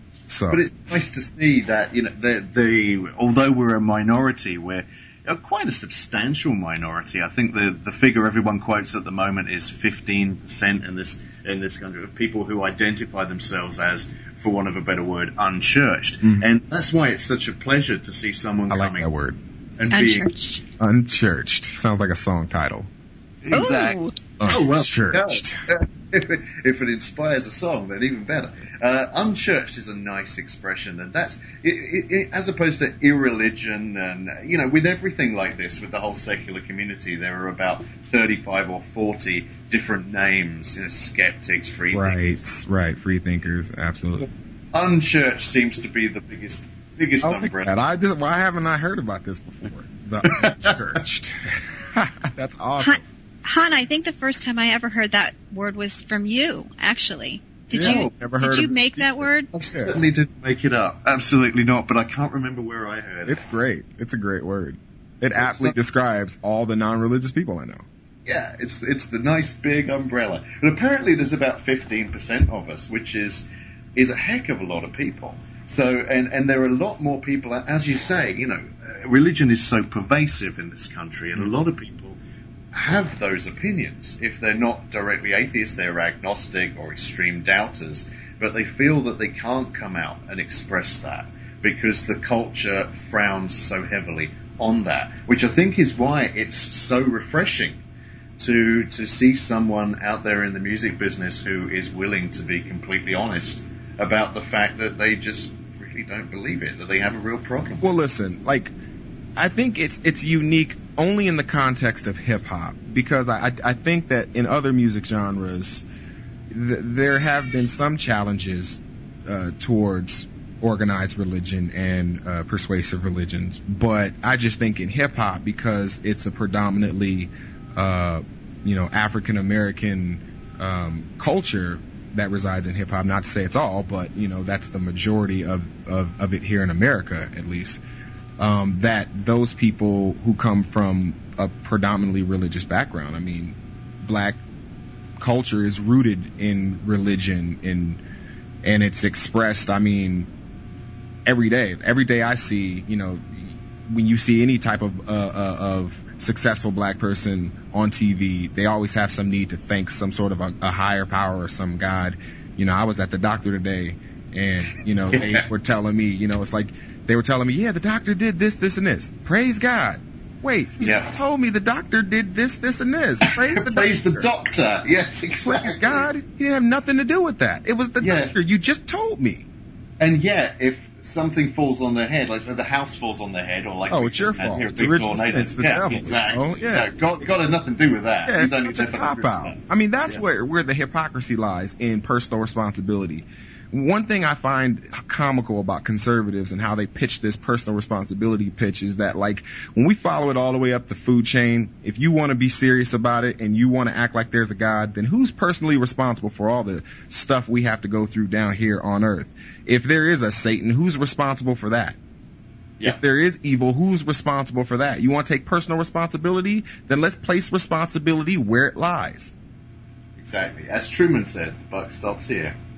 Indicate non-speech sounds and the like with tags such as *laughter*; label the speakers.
Speaker 1: So,
Speaker 2: but it's nice to see that you know the the although we're a minority, we're quite a substantial minority. I think the the figure everyone quotes at the moment is 15% in this in this country of people who identify themselves as, for want of a better word, unchurched, mm-hmm. and that's why it's such a pleasure to see someone
Speaker 1: I
Speaker 2: coming
Speaker 1: like that word.
Speaker 3: And unchurched.
Speaker 1: being unchurched sounds like a song title.
Speaker 2: Exactly. Oh, well,
Speaker 1: churched. *laughs*
Speaker 2: if it inspires a song, then even better. Uh, unchurched is a nice expression, and that's it, it, it, as opposed to irreligion, and you know, with everything like this, with the whole secular community, there are about thirty-five or forty different names. You know, skeptics, free
Speaker 1: right, right, free thinkers, absolutely.
Speaker 2: Unchurched seems to be the biggest biggest
Speaker 1: I
Speaker 2: umbrella.
Speaker 1: I just, why haven't I heard about this before? The *laughs* unchurched. *laughs* that's awesome.
Speaker 3: Han, I think the first time I ever heard that word was from you, actually. Did yeah, you
Speaker 1: never
Speaker 3: did you make that word?
Speaker 2: I certainly didn't make it up. Absolutely not, but I can't remember where I heard
Speaker 1: it. It's great. It's a great word. It aptly describes all the non-religious people I know.
Speaker 2: Yeah, it's it's the nice big umbrella. And apparently there's about 15% of us, which is is a heck of a lot of people. So, and, and there are a lot more people, as you say, you know, uh, religion is so pervasive in this country, and a lot of people have those opinions. If they're not directly atheists, they're agnostic or extreme doubters, but they feel that they can't come out and express that because the culture frowns so heavily on that, which I think is why it's so refreshing to to see someone out there in the music business who is willing to be completely honest about the fact that they just really don't believe it, that they have a real problem.
Speaker 1: Well, listen, like I think it's it's unique only in the context of hip hop because I I think that in other music genres th- there have been some challenges uh, towards organized religion and uh, persuasive religions, but I just think in hip hop because it's a predominantly uh, you know African American um, culture that resides in hip hop. Not to say it's all, but you know that's the majority of of, of it here in America, at least. Um, that those people who come from a predominantly religious background, I mean, black culture is rooted in religion and and it's expressed. I mean, every day. Every day I see, you know, when you see any type of uh, uh, of successful black person on TV, they always have some need to thank some sort of a, a higher power or some God. You know, I was at the doctor today, and you know they were telling me, you know, it's like they were telling me, yeah, the doctor did this, this, and this. Praise God. Wait, you
Speaker 2: Yeah.
Speaker 1: just told me the doctor did this, this, and this. Praise the doctor.
Speaker 2: Praise
Speaker 1: doctor.
Speaker 2: the doctor. Yes, exactly.
Speaker 1: Praise God. He didn't have nothing to do with that. It was the
Speaker 2: Yeah.
Speaker 1: doctor. You just told me.
Speaker 2: And yet, if something falls on their head, like so the house falls on their head, or like
Speaker 1: Oh, it's your fault. It's original It's the
Speaker 2: yeah,
Speaker 1: devil, you
Speaker 2: exactly.
Speaker 1: know? Yeah.
Speaker 2: No, God, God had nothing to do with that.
Speaker 1: Yeah,
Speaker 2: He's
Speaker 1: it's
Speaker 2: only
Speaker 1: such a
Speaker 2: there for the
Speaker 1: cop out. I mean, that's
Speaker 2: Yeah.
Speaker 1: where where the hypocrisy lies in personal responsibility. One thing I find comical about conservatives and how they pitch this personal responsibility pitch is that like when we follow it all the way up the food chain, if you want to be serious about it and you want to act like there's a God, then who's personally responsible for all the stuff we have to go through down here on earth? If there is a Satan, who's responsible for that?
Speaker 2: Yeah.
Speaker 1: If there is evil, who's responsible for that? You want to take personal responsibility? Then let's place responsibility where it lies.
Speaker 2: Exactly. As Truman said, the buck stops here.